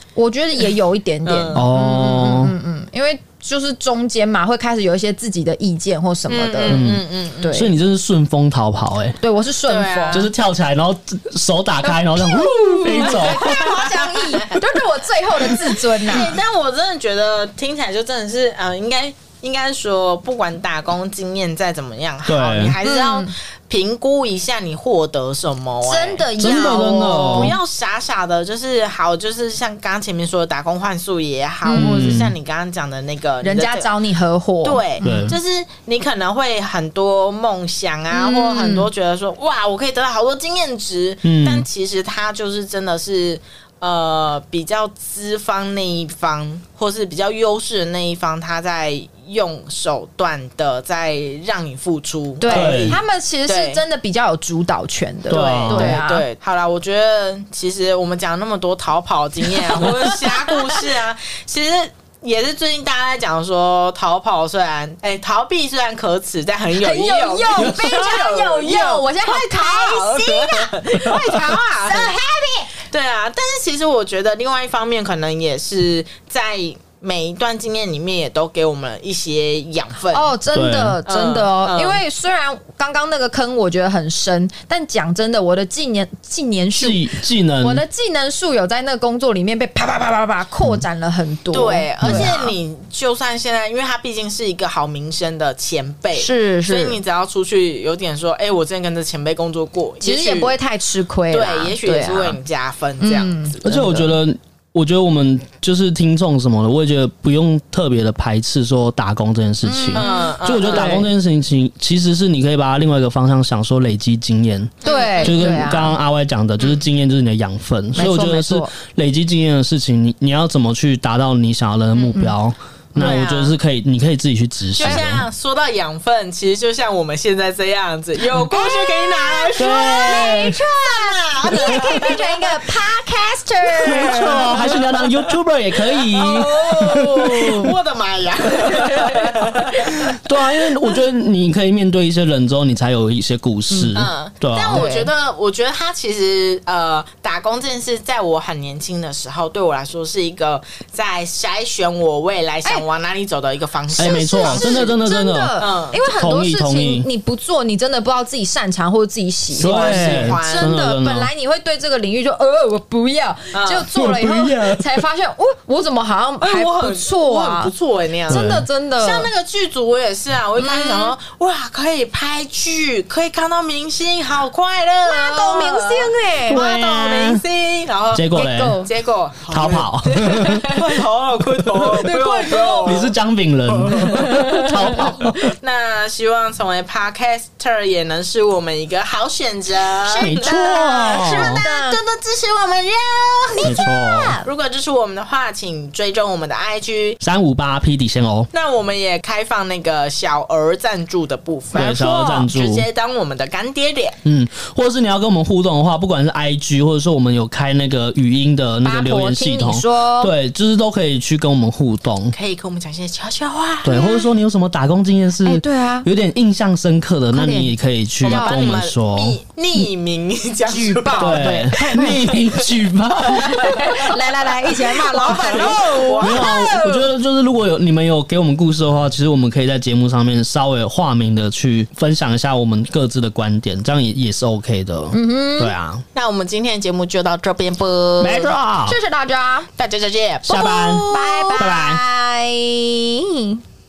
我觉得也有一点点，嗯哦，嗯，因为就是中间嘛，会开始有一些自己的意见或什么的，嗯嗯嗯，所以对，你这是顺风逃跑哎、对我是顺风，对啊就是跳起来，然后手打开，然后这样呜飞 走。好想 你，就对我最后的自尊 呐、哎但我真的觉得听起来就真的是，呃，应该应该说，不管打工经验再怎么样好，对你还是要嗯评估一下你获得什么、哎真的要、哦、真的真的哦不要傻傻的，就是好，就是像刚刚前面说的打工换宿也好，或者是像你刚刚讲的那个嗯人家。找你合伙，你的这对，对就是你可能会很多梦想啊，嗯或很多觉得说哇，我可以得到好多经验值，嗯但其实他就是真的是呃比较资方那一方，或是比较优势的那一方，他在用手段的在让你付出，对对他们其实对是真的比较有主导权的，对啊对对啊嗯对，好啦，我觉得其实我们讲那么多逃跑经验 啊，或者其他故事啊，其实。也是最近大家在讲说，逃跑虽然哎、逃避虽然可耻，但很有很有用，用，非常有 用。我现在好开心，心啊，快逃啊 so happy。 对啊，但是其实我觉得另外一方面，可能也是在每一段经验里面，也都给我们一些养分。哦，真的，对真的哦嗯，嗯因为虽然刚刚那个坑我觉得很深，但讲真的，我的技能技能数，技技能，我的技能数有在那个工作里面被啪啪啪啪啪扩展了很多。对，而且啊你就算现在，因为他毕竟是一个好名声的前辈，是所以是，你只要出去有点说，哎、我之前跟着前辈工作过，其实也也许不会太吃亏啦。啊对，也嗯许也是对啊为你加分这样子。而且我觉得，我觉得我们就是听众什么的，我也觉得不用特别的排斥说打工这件事情。嗯，嗯就我觉得打嗯工这件事情，其其实是你可以把它另外一个方向想，说累积经验，哎对，就跟对啊刚刚阿歪讲的，嗯就是经验就是你的养分，所以我觉得是没错累积经验的事情，你你要怎么去达到你想要的目标？那嗯对啊我觉得是可以，你可以自己去执就行的。像说到养分，其实就像我们现在这样子，有故事可以拿来说。对，啊你也可以变成一个 podcaster，没错，还是你要 当 YouTuber 也可以。哦，我的妈 呀！嗯对啊，因为我觉得你可以面对一些人之后，你才有一些故事。嗯，对啊。但我对觉得，我觉得他其实呃，打工这件事，在我很年轻的时候，对我来说是一个在筛选我未来想往哪里走的一个方式。哎没错是真的真的真真的嗯因为很多同意事同情意你不做，你真的不知道自己擅长或者自己喜欢。喜对嗯欢，真的的，啊真本来你会对这个领域就呃我不要，嗯结果做了以我不后要才发现，我哦我怎么好像还哎，我很不错我很啊不，错哎，那样子。真的真的，像那个剧组，我也是啊，我一开始想说，哇，可以拍剧，可以看到明星，好快乐、大狗明星哎，对星，大啊狗明星，然后结果嘞结，果结果逃， 跑。快逃，啊快逃，对，快你是姜饼 人，逃跑。那希望成为 podcaster 也能是我们一个好选择，没错，大家多多支持我们哟。没错，如果支持我们的话，请追踪我们的 IG。三五八 P 底线哦。那我们也开放那个小额赞助的部分，对小额赞助直接当我们的干爹爹。嗯，或者是你要跟我们互动的话，不管是 IG，或者说我们有开那个语音的那个八留婆言系听你统，说，对，就是都可以去跟我们互动，可以跟我们讲一些悄悄话，对，或者说你有什么打工经验是哎对啊有点印象深刻的，那快点你也可以去我们把跟你们们说，秘匿名讲举 报对，匿名举报。来来来，一起来骂老板喽！ 没有啊，我觉得就是如果有你们有给我们故事的话，其实我们可以在节目上面稍微化名的去分享一下我们各自的观点，这样也也是 OK 的。嗯哼，对啊，那我们今天的节目就到这边不？没错，谢谢大家，大家再见，下班，拜拜拜。